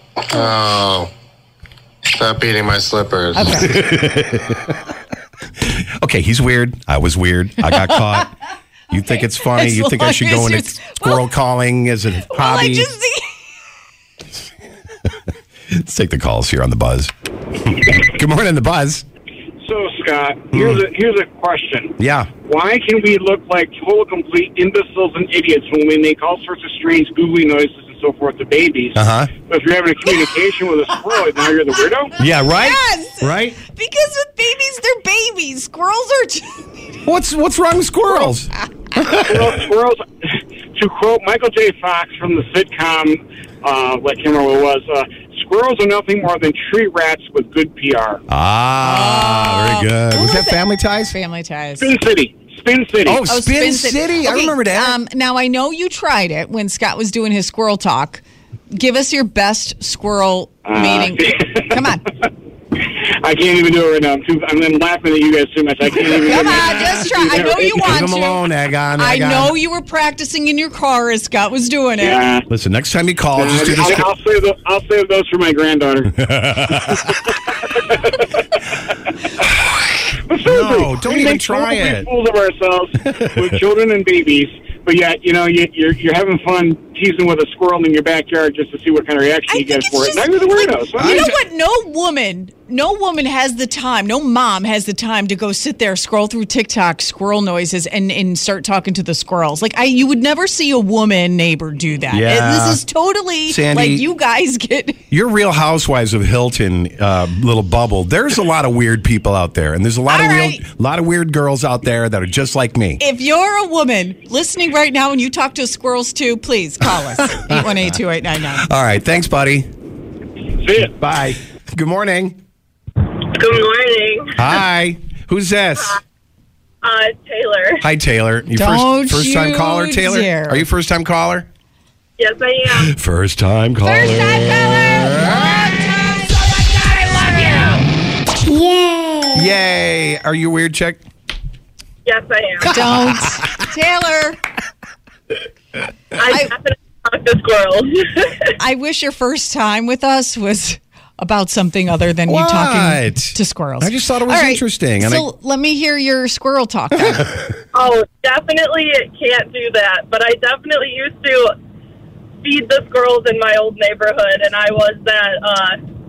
Stop beating my slippers. Okay, Okay, he's weird. I was weird. I got caught. You think it's funny? as you think I long should as go into you're- squirrel well- calling as a hobby? well, Oh, I just think Let's take the calls here on the buzz. Good morning, the buzz. So, Scott, here's a here's a question. Mm. Yeah. Why can we look like total complete imbeciles and idiots when we make all sorts of strange googly noises and so forth to babies? Uh-huh. But if you're having a communication with a squirrel, now you're the weirdo. Yeah. Right. Yes! Right. because with babies, they're babies. Squirrels are. Just, What's what's wrong with squirrels? Squirrels, squirrels. To quote Michael J. Fox from the sitcom, uh, like I can't remember what it was. Uh, Squirrels are nothing more than tree rats with good PR. Uh. Ah, Oh. very good. Was that Family Ties? family ties. Spin City. Spin City. Oh, Spin, City. I Okay, remember that. Um, now I know you tried it when Scott was doing his squirrel talk. Give us your best squirrel meeting. Come on, I can't even do it right now. I'm, too, I'm laughing at you guys too much. I can't even. come do it. on, just try. I know you want Leave him to. alone, Agon. I Agon. know you were practicing in your car as Scott was doing it. Yeah. Listen, next time you call, I'll, just do I'll, this. save those, I'll save those for my granddaughter. But seriously, No, don't we even make try total it. Fools of ourselves with children and babies, but yet you know you, you're you're having fun teasing with a squirrel in your backyard just to see what kind of reaction I you get think for it's it. Now just- you're the like, weirdo. so you I- know what? No woman, no woman has the time. No mom has the time to go sit there, scroll through TikTok squirrel noises, and and start talking to the squirrels. Like I, you would never see a woman neighbor do that. Yeah. This is totally Sandy- like you guys get. Your Real Housewives of Hilton uh, little bubble. There's a lot of weird people out there, and there's a lot of All weird, right. lot of weird girls out there that are just like me. If you're a woman listening right now and you talk to squirrels too, please call us eight one eight two eight nine nine. All right, thanks, buddy. See ya. Bye. Good morning. Good morning. Hi. Who's this? Uh, it's Taylor. Hi, Taylor. You Don't first first time you caller, Taylor? dare. Are you first time caller? Yes, I am. First time caller. Yay. Are you weird, chick? Yes, I Don't, am. Taylor. I definitely talk to squirrels. I wish your first time with us was about something other than you talking What? to squirrels. I just thought it was All right, interesting, and so let me hear your squirrel talk. then. oh, definitely it can't do that. But I definitely used to feed the squirrels in my old neighborhood, and I was that uh,